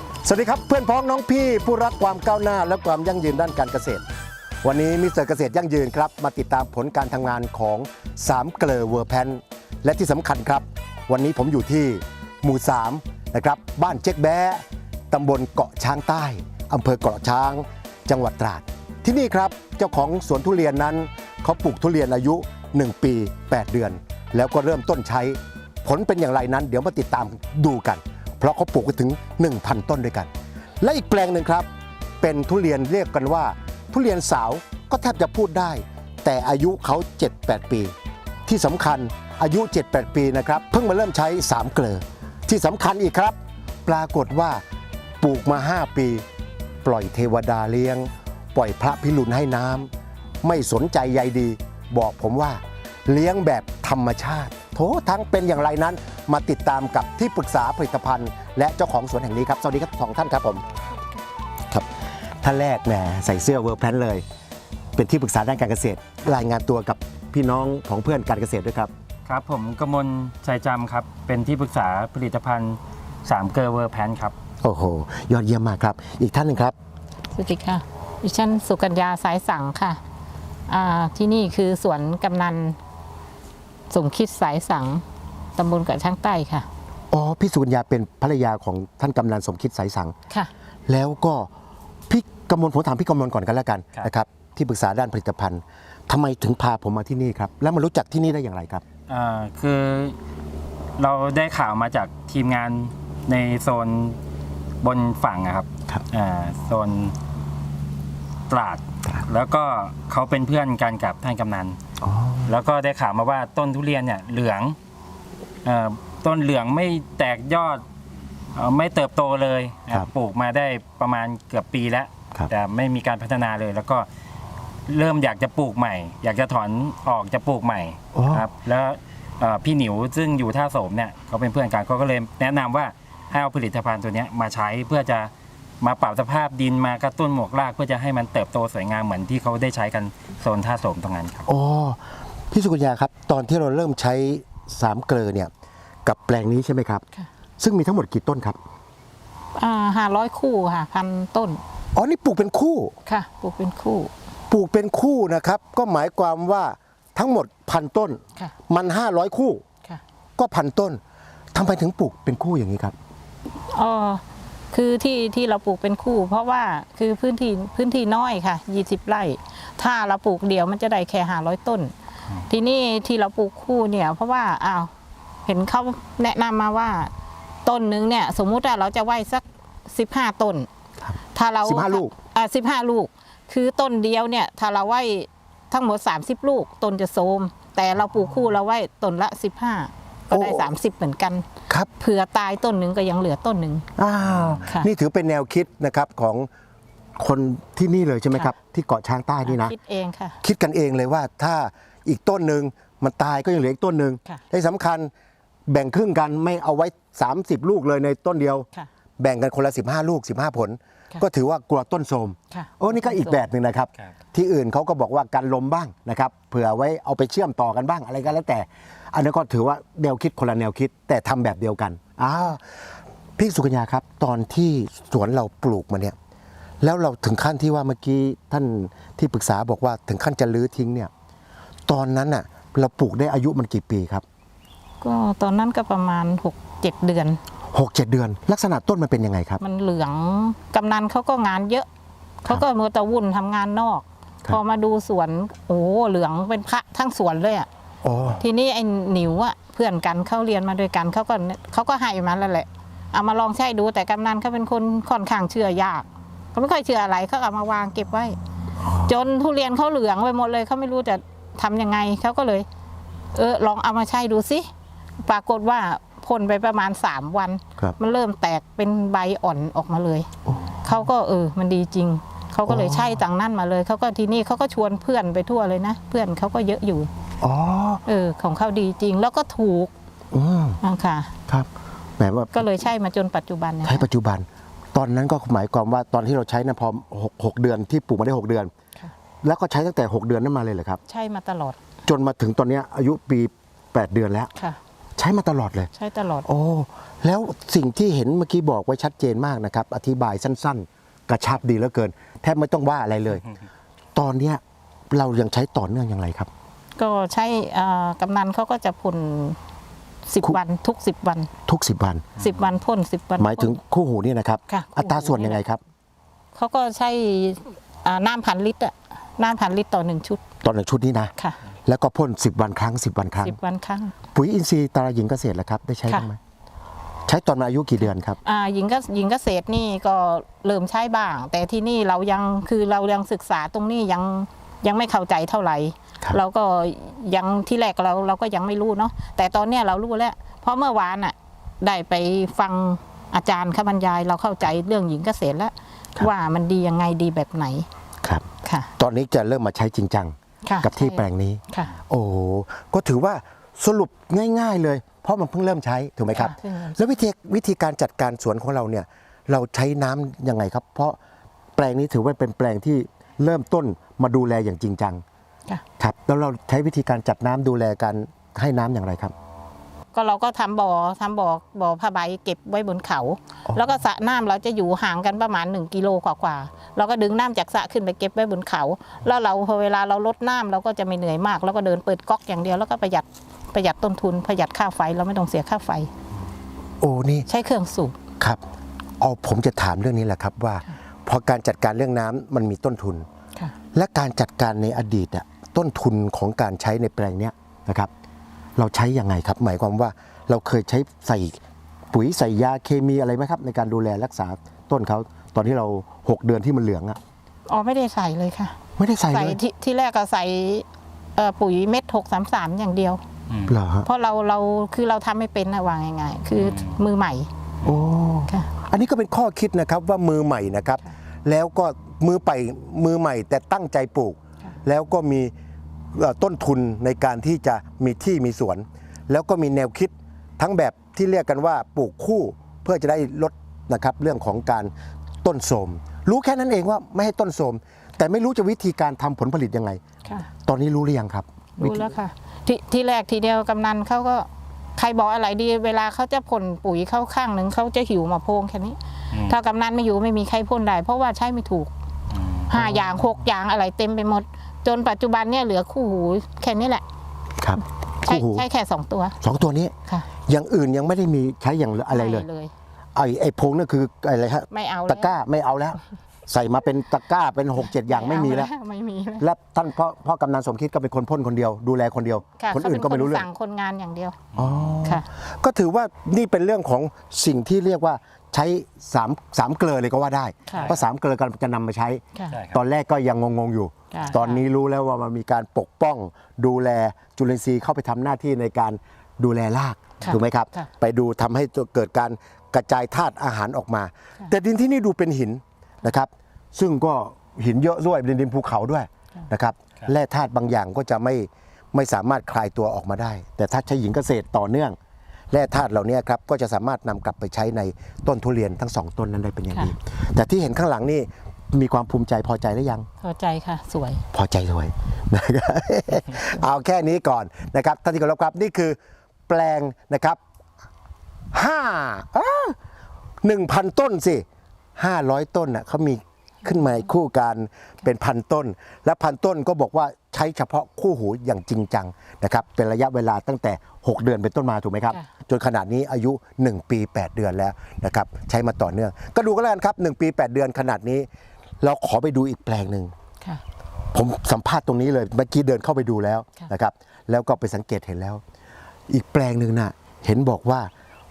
สวัสดีครับเพื่อนพ้องน้องพี่ผู้รักความก้าวหน้าและความยั่งยืนด้านการเกษตร วันนี้มิสเตอร์เกษตรยั่งยืนครับ มาติดตามผลการทำงานของ3เกลอเวอร์แพนและที่สำคัญครับ วันนี้ผมอยู่ที่หมู่3นะครับบ้านเจ๊กแบ้ตำบลเกาะช้างใต้อำเภอเกาะช้าง จังหวัดตราด ที่นี่ครับเจ้าของสวนทุเรียนนั้นเขาปลูกทุเรียนอายุ 1 ปี 8 เดือน แล้วก็เริ่มต้นใช้ ผลเป็นอย่างไรนั้น เดี๋ยวมาติดตามดูกันเพ ราะเขาปลูกไปถึง 1,000 ต้นด้วยกัน และอีกแปลงหนึ่งครับ เป็นทุเรียนเรียกกันว่า ทุเรียนสาวก็แทบจะพูดได้ แต่อายุเขา 7-8 ปี ที่สำคัญอายุ 7-8 ปีนะครับเพิ่งมาเริ่มใช้ 3 เกลอที่สำคัญอีกครับ ปรากฏว่าปลูกมา 5 ปี ปล่อยเทวดาเลี้ยง ปล่อยพระพิรุณให้น้ำไม่สนใจใยดี บอกผมว่า เลี้ยงแบบธรรมชาติ โถทั้งเป็นอย่างไรนั้น มาติดตามกับที่ปรึกษาผลิตภัณฑ์ และเจ้าของสวนแห่งนี้ครับ สวัสดีครับสองท่านครับผมครับท่านแรกแหมใส่เสื้อเวิร์แพนเลย เป็นที่ปรึกษาด้านการเกษตร รายงานตัวกับพี่น้องของเพื่อนการเกษตรด้วยครับครับ ผมกมลชัยจำครับ เป็นที่ปรึกษาผลิตภัณฑ์3เกอร์เวอร์แพนครับโอ้โหยอดเยี่ยมมากครับ อีกท่านหนึ่งครับสวัสดีค่ะดิฉันสุกัญญาสายสังค่ะอ่าที่นี่คือสวนกำนัน สมคิดสายสังตำบลกับช่างใต้ค่ะ อ๋อพี่สุกัญญาเป็นภรรยาของท่านกำนันสมคิดสายสัง ค่ะ แล้วก็พี่กำมลผมถามพี่กำมลก่อนกันแล้วกันครับ นะครับที่ปรึกษาด้านผลิตภัณฑ์ทำไมถึงพาผมมาที่นี่ครับ แล้วมารู้จักที่นี่ได้อย่างไรครับ อ่าคือเราได้ข่าวมาจากทีมงานในโซนบนฝั่งอะครับครับอ่าโซนตราดแล้วก็เขาเป็นเพื่อนกันกับท่านกำนัน อ๋อ แล้วก็ได้ข่าวมาว่าต้นทุเรียนเนี่ยเหลืองเออต้นเหลืองไม่แตกยอดเอ่อไม่เติบโตเลยนะครับปลูกมาได้ประมาณเกือบปีแล้ว ครับ แต่ไม่มีการพัฒนาเลย แล้วก็เริ่มอยากจะปลูกใหม่ อยากจะถอนออกจะปลูกใหม่อ๋อครับ แล้วเอ่อพี่หนิวซึ่งอยู่ท่าโสมเนี่ยเขาเป็นเพื่อนกันเขาก็เลยแนะนำว่าให้เอาผลิตภัณฑ์ตัวเนี้ยมาใช้เพื่อจะมาปรับสภาพดินมากระตุ้นหมวกรากเพื่อจะให้มันเติบโตสวยงามเหมือนที่เขาได้ใช้กันโซนท่าโสมตรงนั้นครับอ๋อ พี่สุกัญญาครับ ตอนที่เราเริ่มใช้สามเกลอเนี่ย กับแปลงนี้ใช่ไหมครับค่ะซึ่งมีทั้งหมดกี่ต้นครับห้าร้อยคู่ค่ะพันต้น อ๋อ นี่ปลูกเป็นคู่ ค่ะ ปลูกเป็นคู่ ปลูกเป็นคู่นะครับ ก็หมายความว่าทั้งหมดพันต้นค่ะมัน500คู่ค่ะก็พันต้นทำไมถึงปลูกเป็นคู่อย่างนี้ครับ อ๋อ คือที่ที่เราปลูกเป็นคู่ เพราะว่าคือพื้นที่พื้นที่น้อยค่ะ20ไร่ ถ้าเราปลูกเดี่ยวมันจะได้แค่500ต้น ทีนี้ที่เราปลูกคู่เนี่ยเพราะว่าอ้าวเห็นเขาแนะนำมาว่าต้นหนึงเนี่ยสมมุติว่าเราจะไว้สัก15ต้นครับถ้าเรา15ลูกอ่า15ลูก คือต้นเดียวเนี่ย ถ้าเราไว้ทั้งหมด30ลูก ต้นจะโทรมแต่เราปลูกคู่เราไว้ต้นละ15ก็ได้ 30 เหมือนกันครับเผื่อตายต้นหนึ่งก็ยังเหลือต้นหนึ่งอ้าวค่ะนี่ถือเป็นแนวคิดนะครับของคนที่นี่เลยใช่ไหมครับ ที่เกาะช้างใต้นี่นะคิดเองค่ะ คิดกันเองเลยว่าถ้า อีกต้นหนึ่งมันตายก็ยังเหลืออีกต้นหนึ่งค่ะที่สำคัญแบ่งครึ่งกันไม่เอาไว้ 30 ลูกเลยในต้นเดียวค่ะแบ่งกันคนละ 15 ลูก 15 ผลค่ะก็ถือว่ากลัวต้นโทรมค่ะโอ้นี่ก็อีกแบบหนึ่งนะครับครับ ที่อื่นเขาก็บอกว่ากันลมบ้างนะครับเผื่อไว้เอาไปเชื่อมต่อกันบ้างอะไรก็แล้วแต่ อันนี้นก็ถือว่าแนวคิดคนละแนวคิดแต่ทำแบบเดียวกันอ้าวพี่สุกัญญาครับ ตอนที่สวนเราปลูกมาเนี่ยแล้วเราถึงขั้นที่ว่าเมื่อกี้ท่านที่ปรึกษาบอกว่าถึงขั้นจะลื้อทิ้งเนี่ย ตอนนั้นน่ะเราปลูกได้อายุมันกี่ปีครับ ก็ตอนนั้นก็ประมาณ 6 7 เดือนหกเจ็ดเดือน ลักษณะต้นมันเป็นยังไงครับ มันเหลืองกำนันเขาก็งานเยอะเขาก็มัวแต่วุ่นทำงานนอกครับพอมาดูสวนโอ้เหลืองเป็นพระทั้งสวนเลยอะอ๋อทีนี้ไอ้หนิวอะเพื่อนกันเขาเรียนมาด้วยกันเขาก็เขาก็ให้มาแล้วแหละเอามาลองใช้ดูแต่กำนันเขาเป็นคนค่อนข้างเชื่อยากเขาไม่ค่อยเชื่ออะไรเขาเอามาวางเก็บไว้ จนทุเรียนเขาเหลืองไปหมดเลยเขาไม่รู้จะ ทำยังไงเขาก็เลย เออลองเอามาใช้ดูสิปรากฏว่าพ่นไปประมาณสามวันครับมันเริ่มแตกเป็นใบอ่อนออกมาเลยโอ้เขาก็เออ มันดีจริงเขาก็เลยอ๋อใช่ต่างนั่นมาเลยเขาก็ทีนี้เขาก็ชวนเพื่อนไปทั่วเลยนะ เพื่อนเขาก็เยอะอยู่อ๋อเออ ของเขาดีจริงแล้วก็ถูกอืมอะค่ะ ครับแหมว่าก็เลยใช่มาจนปัจจุบันเนี่ยใช้ปัจจุบัน ตอนนั้นก็หมายความว่าตอนที่เราใช้นะพอหกหกเดือนที่ปลูกมาได้6เดือนค่ะ แล้วก็ใช้ตั้งแต่ 6 เดือนนั้นมาเลยเหรอครับ ใช่มาตลอด จนมาถึงตอนเนี้ยอายุปี 8 เดือนแล้ว ค่ะใช้ช้มาตลอดเลย ใช้ตลอด โอ้ แล้วสิ่งที่เห็นเมื่อกี้บอกไว้ชัดเจนมากนะครับ อธิบายสั้นๆ กระชับดีเหลือเกิน แทบไม่ต้องว่าอะไรเลย ตอนเนี้ยเรายังใช้ต่อเนื่องอย่างไรครับ ก็ใช้อ่ากำนันเขาก็จะพ่นสิบคุวันทุกสิบวันทุก 10 วัน สิบวันพ่นสิบวันหมายถึงพ่น คู่หูนี่นะครับ ค่ะ อัตราส่วนคู่หูยังไงครับ เขาก็ใช้อ่าน้ำพันลิตรอะ น้ำพันลิตรต่อหนึ่งชุดตอนหนึ่งชุดนี้นะ ค่ะแล้วก็พ่น 10 วันครั้ง 10 วันครั้ง สิบวันครั้ง ปุ๋ยอินทรีย์ตราหญิงเกษตรแล้วครับ ได้ใช้ค่ะบ้างไหมใช้ตอนมาอายุกี่เดือนครับ อ่าหญิงก็หญิงเกษตรนี่ก็เริ่มใช้บ้าง แต่ที่นี่เรายังคือเรายังศึกษาตรงนี้ยังยังไม่เข้าใจเท่าไหร่ ครับ เราก็ยังที่แรกเราเราก็ยังไม่รู้เนาะแต่ตอนเนี้ยเรารู้แล้ว เพราะเมื่อวานอะได้ไปฟังอาจารย์เขาบรรยาย เราเข้าใจเรื่องหญิงเกษตรแล้ว ว่ามันดียังไงดีแบบไหน ครับค่ะ ตอนนี้จะเริ่มมาใช้จริงจังค่ะกับที่ใช่แปลงนี้ค่ะโอ้โหก็ถือว่าสรุปง่าย ๆเลย เพราะมันเพิ่งเริ่มใช้ถูกไหมครับค่ะเพิ่งเริ่มใช้แล้ววิธีวิธีการจัดการสวนของเราเนี่ยเราใช้น้ำยังไงครับ เพราะแปลงนี้ถือว่าเป็นแปลงที่เริ่มต้นมาดูแลอย่างจริงจังค่ะครับแล้วเราใช้วิธีการจัดน้ำดูแลการให้น้ำอย่างไรครับ ก็เราก็ทำบ่อทำบ่อบ่อผ้าใบเก็บไว้บนเขาอ๋อแล้วก็สระน้ำเราจะอยู่ห่างกันประมาณ 1 กิโลกว่าๆเราก็ดึงน้ำจากสระขึ้นไปเก็บไว้บนเขา แล้วเราพอเวลาเราลดน้ำเราก็จะไม่เหนื่อยมาก แล้วก็เดินเปิดก๊อกอย่างเดียวแล้วก็ประหยัดประหยัดต้นทุนประหยัดค่าไฟเราไม่ต้องเสียค่าไฟ โอ้นี่ใช้เครื่องสูบ ครับเอาผมจะถามเรื่องนี้แหละครับว่า พอการจัดการเรื่องน้ำมันมีต้นทุนค่ะและการจัดการในอดีตอะต้นทุนของการใช้ในแปลงเนี้ยนะครับ เราใช้ยังไงครับ หมายความว่าเราเคยใช้ใส่ปุ๋ยใส่ยาเคมีอะไรไหมครับ ในการดูแลรักษาต้นเขาตอนที่เรา 6 เดือนที่มันเหลืองอะอ๋อไม่ได้ใส่เลยค่ะ ไม่ได้ใส่ใส่เลยที่ที่แรกก็ใส่เอ่อปุ๋ยเม็ดหกสามสามอย่างเดียว เหรอฮะเพราะเราเราคือเราทำไม่เป็นนะวางง่ายๆคือมือใหม่โอ้ค่ะ อันนี้ก็เป็นข้อคิดนะครับว่ามือใหม่นะครับ แล้วก็มือไปมือใหม่แต่ตั้งใจปลูก ค่ะ แล้วก็มีเอ่อ ต้นทุนในการที่จะมีที่มีสวน แล้วก็มีแนวคิดทั้งแบบที่เรียกกันว่าปลูกคู่เพื่อจะได้ลดนะครับเรื่องของการต้นโทรมรู้แค่นั้นเองว่าไม่ให้ต้นโทรมแต่ไม่รู้จะวิธีการทำผลผลิตยังไง ค่ะ ตอนนี้รู้หรือยังครับ รู้แล้วค่ะที่ที่แรกทีเดียวกำนันเขาก็ใครบอกอะไรดี เวลาเขาจะพ่นปุ๋ยเข้าข้างหนึ่งเขาจะหิวมาโพงแค่นี้ ถ้ากำนันไม่อยู่ไม่มีใครพ่นได้ เพราะว่าใช้ไม่ถูกห้าอย่างหกอย่างอะไรเต็มไปหมด จนปัจจุบันเนี่ยเหลือคู่หูแค่นี้แหละ ครับใช้คู่หูใช้แค่สองตัวสองตัวนี้ ค่ะอย่างอื่นยังไม่ได้มีใช้อย่างอะไรเลยม่เลยไอ้ไอ้พงนั่นคืออะไรฮะไม่เอาตะกร้าไม่เอาแล้ว ใส่มาเป็นตะกร้าเป็น6กเจ็ดอย่างไม่มีแล้ว ไม่มีแล้วและท่านพ่อพ่อกำนันสมคิดก็เป็นคนพ่นคนเดียว ดูแลคนเดียว ค่ะคนอื่นก็ไม่รู้เรื่องสั่งคนงานอย่างเดียว อ๋อค่ะ ก็ถือว่านี่เป็นเรื่องของสิ่งที่เรียกว่าใช้สามสามเกลือเลยก็ว่าได้ค่ะ เพราะสามเกลือกำลังจะนำมาใช้ ค่ะ ใช่ ครับ ตอนแรกก็ยังงงๆอยู่ ค่ะ ตอนนี้รู้แล้วว่ามันมีการปกป้องดูแลจุลินทรีย์เข้าไปทำหน้าที่ในการดูแลรากค่ะถูกไหมครับ ค่ะ ไปดูทำให้เกิดการกระจายธาตุอาหารออกมา แต่ดินที่นี่ดูเป็นหิน นะครับ ซึ่งก็หินเยอะด้วยเป็นดินภูเขาด้วยนะครับครับแร่ธาตุบางอย่างก็จะไม่ไม่สามารถคลายตัวออกมาได้ แต่ถ้าใช้หญิงเกษตรต่อเนื่องแร่ธาตุเหล่านี้ครับก็จะสามารถนำกลับไปใช้ในต้นทุเรียนทั้งสองต้นนั้นได้เป็นอย่างดี แต่ที่เห็นข้างหลังนี่มีความภูมิใจพอใจหรือยัง พอใจค่ะ สวย พอใจรวยนะครับเอาแค่นี้ก่อนนะครับท่านที่เคารพครับนี่คือแปลงนะครับห้าหนึ่งพันต้นสิ ห้าร้อยต้นน่ะเขามีขึ้นมาคู่กันเป็นพันต้น และพันต้นก็บอกว่าใช้เฉพาะคู่หูอย่างจริงจังนะครับเป็นระยะเวลาตั้งแต่ 6 เดือนเป็นต้นมาถูกไหมครับค่ะจนขนาดนี้อายุ 1 ปี 8 เดือนแล้วนะครับใช้มาต่อเนื่อง ก็ดูกันแล้วกันครับ 1 ปี 8 เดือนขนาดนี้ เราขอไปดูอีกแปลงหนึ่งค่ะผมสัมภาษณ์ตรงนี้เลยเมื่อกี้เดินเข้าไปดูแล้วค่ะนะครับแล้วก็ไปสังเกตเห็นแล้ว อีกแปลงหนึ่งน่ะเห็นบอกว่า